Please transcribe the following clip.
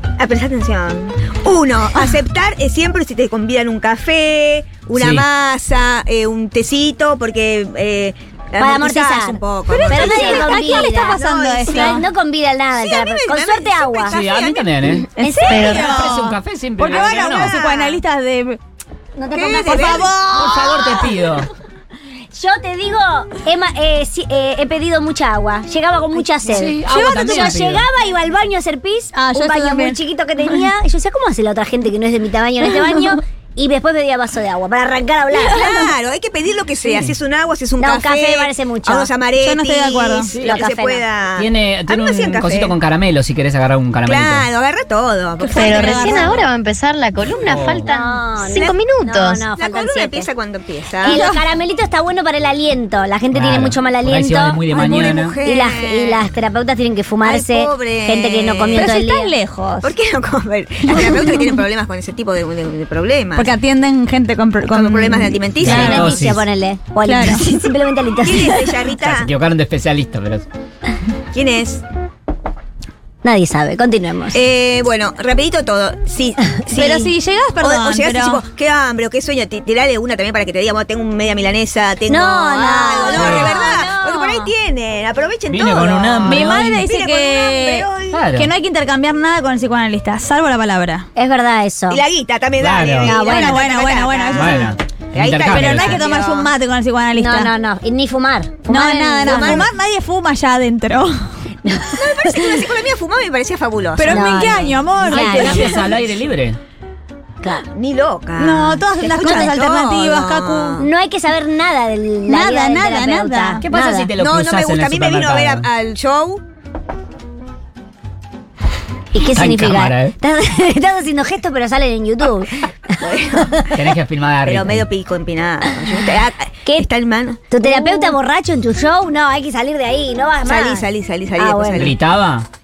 A prestar atención. Uno, Ah. aceptar es siempre si te convidan un café, una Sí. masa, eh, un tecito, porque eh, Para amortizás amortizar. un poco. Pero, amortizás. nadie ¿a convida. quién le está pasando no, esto? No, no convida nada. el Sí, a mí terapeuta. me- Con a mí suerte siempre agua. está- Sí, a mí también, ¿eh? ¿En Pero serio? te ofrece un café siempre. Porque me van dice a que no. unos psicoanalistas de. No te ¿Qué? pongas ¿De por verdad? favor. Por favor, te pido. Yo te digo, Emma, eh, sí, eh, he pedido mucha agua. Llegaba con mucha sed. Sí, agua yo también pido. llegaba, iba al baño a hacer pis, Ah, yo un eso baño muy también. chiquito que tenía. Y yo decía, ¿cómo hace la otra gente que no es de mi tamaño en este baño? Y después pedía vaso de agua para arrancar a hablar. Claro, hay que pedir lo que sea, si es un agua, si es un No, café. un café me parece mucho. A unos amaretis. Yo no estoy de acuerdo. Sí. No, Lo que café se no. pueda. Ah. A Tiene, mí tiene me hacían un café. cosito con caramelo si querés agarrar un caramelito. Claro, agarra todo. porque Pero falta- recién ahora va a empezar la columna, Oh. faltan No, no, cinco minutos. no, no. La faltan columna siete. empieza cuando empieza. El caramelito está bueno para el aliento. La gente tiene Claro. mucho mal Por ahí si aliento. vas muy de Ay, pobre mañana. mujer. Y las, y las terapeutas tienen que fumarse. Ay, pobre. Gente que no comió Pero todo si el día. están lejos. ¿Por qué no comer? Las terapeutas que tienen problemas con ese tipo de, de- de problemas. Porque atienden gente con, pro- con problemas de alimenticios. Claro. Alimenticia, Dosis. ponele. O Claro. alimenticia, Simplemente ¿Quién alimenticia. es ella, O sea, se Rita? equivocaron de especialista, pero. ¿Quién es? Nadie sabe. Continuemos. Eh, bueno, rapidito todo. Sí, sí. Pero si llegas, O- perdón. O, llegaste pero- tipo, qué hambre o qué sueño. Ti- Tirale una también para que te diga, bueno, tengo un media milanesa, tengo No, no, algo. No, no, de verdad. no. Porque por ahí tienen. Aprovechen Vine todo. con un hambre. Mi madre dice Vine con que, un hambre hoy. Claro. que no hay que intercambiar nada con el psicoanalista, salvo la palabra. Es verdad eso. Y la guita también, dale. Ah, Claro. dale, No, dale, bueno, dale, bueno, dale, bueno, dale. bueno, Bueno. Ahí está, intercambio, Pero no hay sí. que tomarse un mate con el psicoanalista. No, no, no. Y ni fumar. No, Fumar en- nada, nada. fumar- Fumar nadie fuma allá adentro. No, me parece que una psicóloga mía fumaba y me parecía fabulosa. Pero No, ¿en qué no. año, amor? Claro. ¿Terapias al aire libre? Claro. ni loca. No, todas Se las escucha cosas de todo. alternativas, Cacu. No hay que saber nada del la Ah. Nada, vida del nada, terapeuta. nada. ¿Qué pasa Nada. si te lo No, no cruzás me en el gusta. A mí me vino a ver supermercado? a- al show. ¿Y qué Está en significa? cámara, ¿eh? estás, estás haciendo gestos, pero salen en YouTube. Tenés que filmar a Pero Rita. medio pico empinado. Yo te- ah, ¿Qué? Está en mano. ¿Tu terapeuta Uh. borracho en tu show? No, hay que salir de ahí. No vas Salí, más. salí, salí, salí. Ah, después bueno. salí. ¿Gritaba?